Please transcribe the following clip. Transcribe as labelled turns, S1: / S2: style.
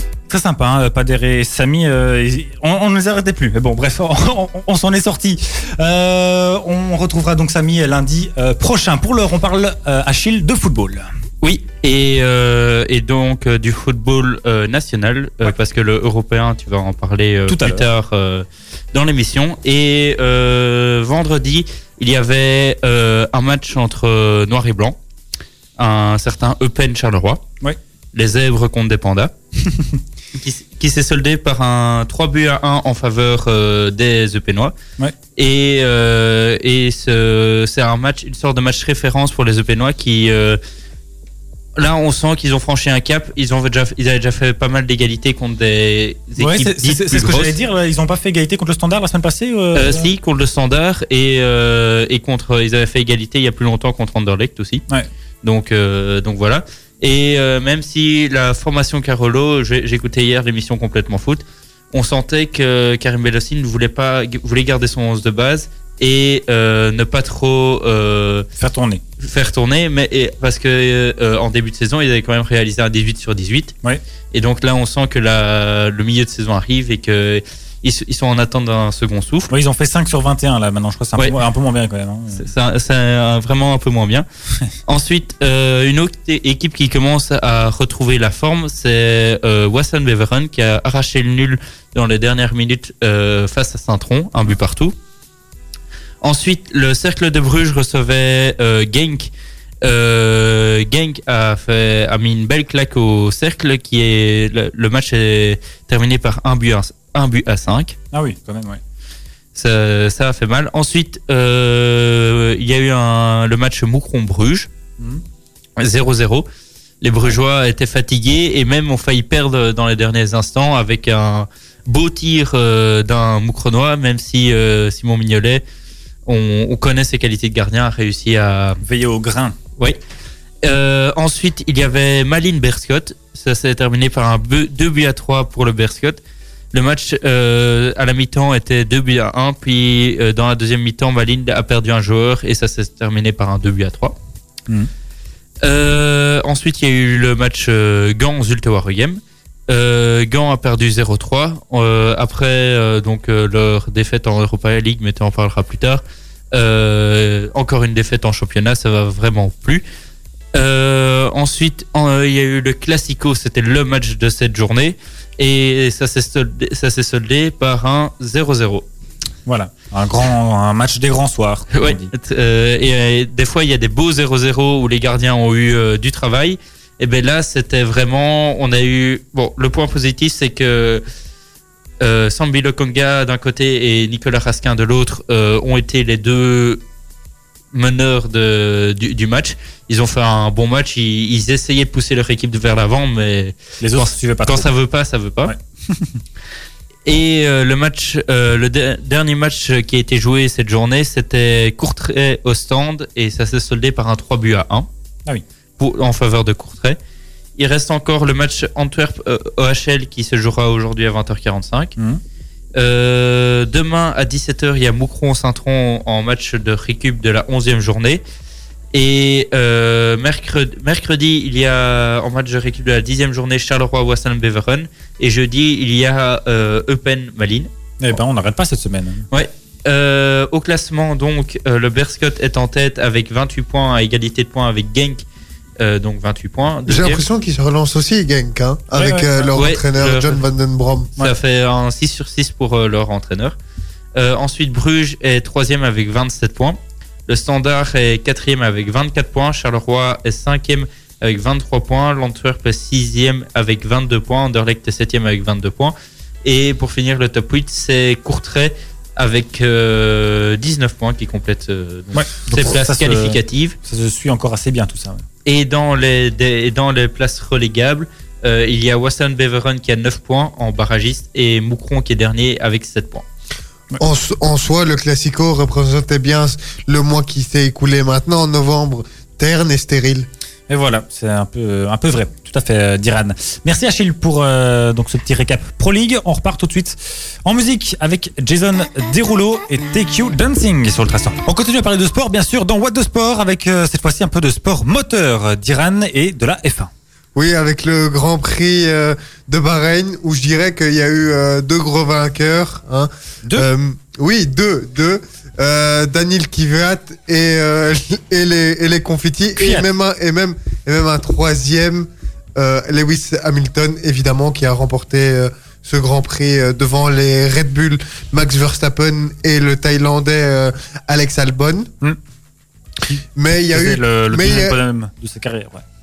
S1: Très sympa, hein, Pader et Samy, euh, on, on ne les arrêtait plus. Mais bon, bref, on, on- on s'en est sorti. Euh, on retrouvera donc Samy lundi euh, prochain. Pour l'heure, on parle Achille de football.
S2: Oui, et, et donc du football national, parce que le européen, tu vas en parler
S1: Tout à
S2: plus tard dans l'émission. Et vendredi, il y avait un match entre Noir et Blanc, un certain Eupen Charleroi,
S1: Ouais.
S2: les zèbres contre des pandas, qui, s'est soldé par un 3 buts à 1 en faveur euh, des Eupenois.
S1: Ouais.
S2: Et, euh, et ce- c'est un match, une sorte de match référence pour les Eupenois qui... euh, là, on sent qu'ils ont franchi un cap. Ils ont déjà, ils avaient déjà fait pas mal d'égalité contre des équipes
S1: Ouais, c'est- ce que j'allais dire. Ils n'ont pas fait égalité contre le standard la semaine passée
S2: si, contre le Standard et, et contre, ils avaient fait égalité il y a plus longtemps contre Anderlecht aussi.
S1: Ouais.
S2: Donc, donc voilà. Et euh, même si la formation Carolo, écouté hier l'émission complètement foot, on sentait que Karim Bellossi ne voulait pas, voulait garder son 11 de base et euh, ne pas trop euh,
S1: Faire tourner.
S2: faire tourner, mais et- parce que euh, en début de saison, ils avaient quand même réalisé un 18 sur 18.
S1: Ouais.
S2: Et donc là, on sent que la, le milieu de saison arrive et que ils, sont en attente d'un second souffle.
S1: Ouais, ils ont fait 5 sur 21 là maintenant. Je crois que c'est un,
S2: Ouais.
S1: peu, un peu moins bien quand même. hein.
S2: C'est- vraiment un peu moins bien. Ensuite, euh, une autre équipe qui commence à retrouver la forme, c'est euh, Wasson Beveren qui a arraché le nul dans les dernières minutes euh, face à Saint-Tron, un but partout. Ensuite, le Cercle de Bruges recevait euh, Genk. Euh, Genk a, fait, a mis une belle claque au Cercle qui est le, le match est terminé par un but un but à 5.
S1: Ah oui, quand même, ouais.
S2: Ça, ça a fait mal. Ensuite, euh, il y a eu un, le match Moucron-Bruges.
S1: Mhm.
S2: 0-0. Les Brugeois étaient fatigués et même ont failli perdre dans les derniers instants avec un beau tir euh, d'un Moucronois, même si euh, Simon Mignolet, on, on connaît ses qualités de gardien, a réussi à,
S1: Veiller au grain.
S2: oui. Ensuite, il y avait Maline Berscott. Ça s'est terminé par un 2 buts à 3 pour le Berscott. Le match euh, à la mi-temps était 2 buts à 1. Puis euh, dans la deuxième mi-temps, Maline a perdu un joueur et ça s'est terminé par un 2 buts à 3.
S1: Mhm.
S2: Euh, ensuite, il y a eu le match Gand Zulte Waregem. Gand a perdu 0-3. Euh, après donc leur défaite en Europa League, mais tu en parlera plus tard. Encore une défaite en championnat, ça va vraiment plus. Ensuite, en- il y a eu le Classico, c'était le match de cette journée, et ça s'est soldé, par un 0-0.
S1: Voilà. Un grand, un match des grands soirs. dit.
S2: Euh, et euh, des fois, il y a des beaux 0-0 où les gardiens ont eu euh, du travail. Et ben là, c'était vraiment, on a eu. Bon, le point positif, c'est que euh, Sambi Lokonga d'un côté et Nicolas Raskin de l'autre ont été les deux meneurs de, du, du match. Ils ont fait un bon match. Ils, ils essayaient de pousser leur équipe vers l'avant, mais
S1: Les autres ne suivaient pas
S2: quand
S1: trop.
S2: ça veut pas, ça veut pas.
S1: Ouais.
S2: Et euh, le match, euh, le de- dernier match qui a été joué cette journée, c'était Courtrai au stand et ça s'est soldé par un 3 buts à 1.
S1: Ah oui.
S2: Pour, en faveur de Courtrai. Il reste encore le match Antwerp euh, OHL qui se jouera aujourd'hui à 20h45.
S1: Mhm.
S2: Euh, demain à 17h, il y a Moucron-Saint-Tron en match de récup de la 11e journée. Et euh, mercredi, mercredi, il y a en match de récup de la 10e journée Charleroi-Wasson-Beveren. Et jeudi, il y a euh, Eupen-Malines.
S1: Eh ben, on n'arrête pas cette semaine.
S2: Au classement, donc, le Berscott est en tête avec 28 points à égalité de points avec Genk. Euh, donc 28 points.
S3: J'ai l'impression qu'ils se relancent aussi, Genk, hein, avec
S1: ouais,
S3: euh,
S1: ouais.
S3: leur
S2: Ouais,
S3: entraîneur John Van Den Brom.
S2: Ça fait un 6 sur 6 pour euh, leur entraîneur. Euh, ensuite, Bruges est troisième avec 27 points. Le Standard est quatrième avec 24 points. Charleroi est cinquième avec 23 points. L'Antwerp est sixième avec 22 points. Anderlecht est septième avec 22 points. Et pour finir, le top 8, c'est Courtrai avec euh, 19 points qui complète euh, donc
S1: Ouais.
S2: ses
S1: Donc,
S2: places
S1: ça se-
S2: qualificatives.
S1: Ça se suit encore assez bien tout ça. ouais.
S2: Et dans les, des- dans les places relégables, euh, il y a Wasson Beveren qui a 9 points en barragiste et Moucron qui est dernier avec 7 points.
S3: En, so- en soi, le Classico représentait bien le mois qui s'est écoulé maintenant, en novembre, terne et stérile.
S1: Et voilà, c'est un peu, un peu vrai. Tout à fait, euh, Diran. Merci Achille pour euh, donc ce petit récap Pro League. On repart tout de suite en musique avec Jason Derulo et Take You Dancing sur le traçant. On continue à parler de sport, bien sûr, dans What de Sport, avec euh, cette fois-ci un peu de sport moteur d'Iran et de la F1.
S3: Oui, avec le Grand Prix euh, de Bahreïn, où je dirais qu'il y a eu deux gros vainqueurs. Hein.
S1: Deux?
S3: Oui, deux, deux. Euh, Daniel et, euh, et, les, et les Confetti.
S1: Kvyat.
S3: Et même, un, et, même, et même un troisième, euh, Lewis Hamilton, évidemment, qui a remporté ce Grand Prix devant les Red Bull, Max Verstappen et le Thaïlandais Alex Albon.
S1: Hmm.
S3: Mais il y a eu
S1: le,
S3: mais
S1: deuxième podium de sa carrière. ouais.